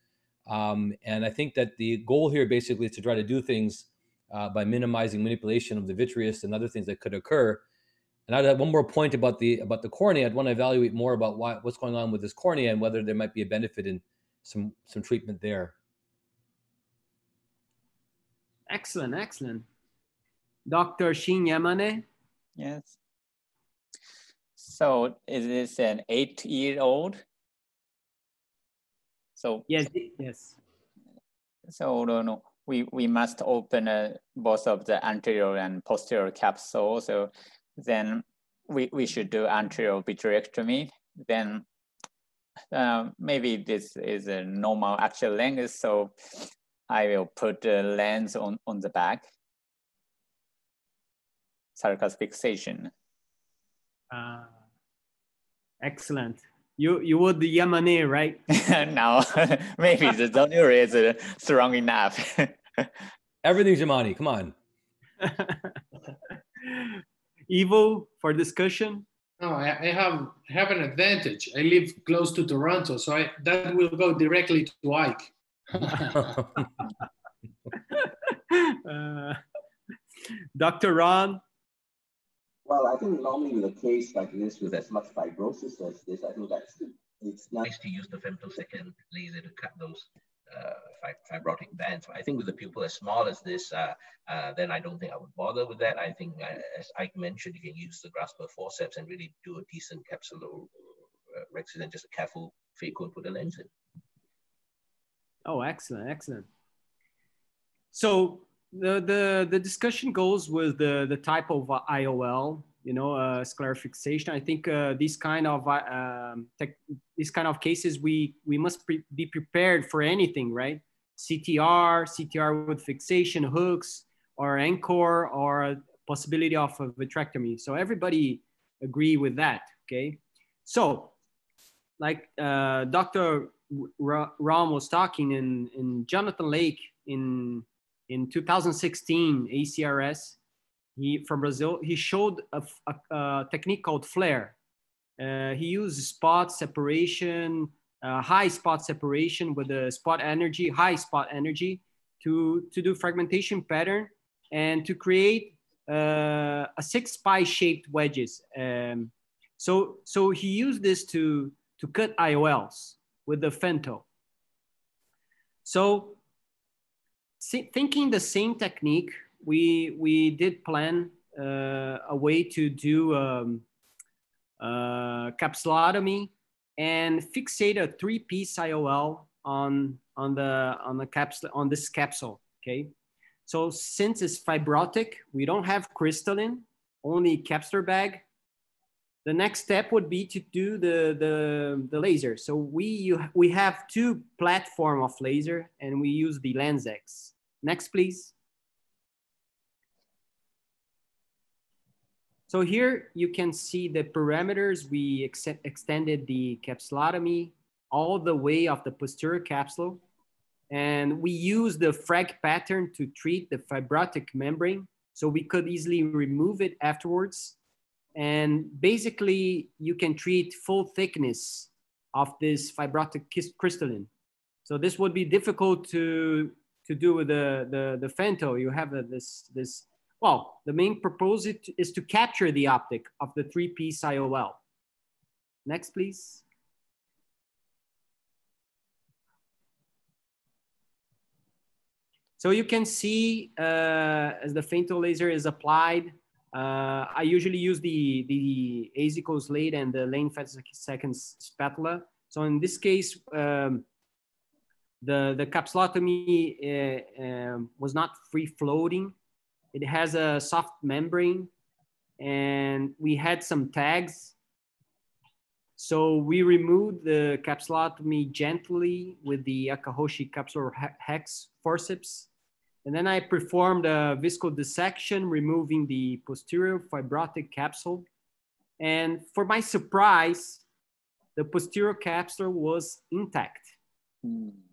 Um, and I think that the goal here basically is to try to do things uh, by minimizing manipulation of the vitreous and other things that could occur. And I'd have one more point about the about the cornea. I'd want to evaluate more about why, what's going on with this cornea and whether there might be a benefit in some some treatment there. Excellent, excellent. Dr. Shin Yamane? Yes. So is this an eight-year-old? So Yes, yes. So no, no, we, we must open uh, both of the anterior and posterior capsule. So then we, we should do anterior vitrectomy. Then uh, maybe this is a normal axial length. So I will put the lens on, on the back. Sulcus fixation. Uh, excellent. You you would the Yamane, right? no, maybe the donor is uh, strong enough. Everything's Yamane. Come on. Evo for discussion. No, I, I have have an advantage. I live close to Toronto, so I, that will go directly to Ike. uh, Dr. Ron. Well, I think normally with a case like this, with as much fibrosis as this, I think that's it's nice to use the femtosecond laser to cut those uh, fibrotic bands. I think with a pupil as small as this, uh, uh, then I don't think I would bother with that. I think, uh, as I mentioned, you can use the grasper forceps and really do a decent capsular uh, rhexis is just a careful phaco put a lens in. Oh, excellent, excellent. So the the the discussion goes with the the type of IOL, you know, uh, scleral fixation. I think uh, these kind of uh, um, these kind of cases we we must pre be prepared for anything, right? CTR, CTR with fixation hooks, or anchor, or possibility of a vitrectomy. So everybody agree with that, okay? So, like uh, Dr. Ram was talking in, in Jonathan Lake in in 2016 ACRS, he from Brazil, he showed a, a, a technique called flare. Uh, he used spot separation, uh, high spot separation with the spot energy, high spot energy to, to do fragmentation pattern and to create uh, a six pie shaped wedges. Um, so, so he used this to, to cut IOLs with the Fento. So thinking the same technique, we we did plan uh, a way to do um, uh, capsulotomy and fixate a three-piece IOL on on the on the capsule on this capsule. Okay, so since it's fibrotic, we don't have crystalline, only capsular bag. The next step would be to do the, the, the laser. So we, we have two platform of laser and we use the LenSx. Next, please. So here you can see the parameters. We ex extended the capsulotomy all the way of the posterior capsule. And we use the frag pattern to treat the fibrotic membrane. So we could easily remove it afterwards. And basically you can treat full thickness of this fibrotic crystalline. So this would be difficult to to do with the, the, the Fento, you have a, this, this, well, the main purpose is to capture the optic of the three-piece IOL. Next, please. So you can see uh, as the Fento laser is applied, uh, I usually use the, the ASICO slate and the lane femtosecond spatula. So in this case, um, the, the capsulotomy uh, um, was not free floating. It has a soft membrane and we had some tags. So we removed the capsulotomy gently with the Akahoshi capsular hex forceps. And then I performed a viscodissection, removing the posterior fibrotic capsule. And for my surprise, the posterior capsule was intact. Mm.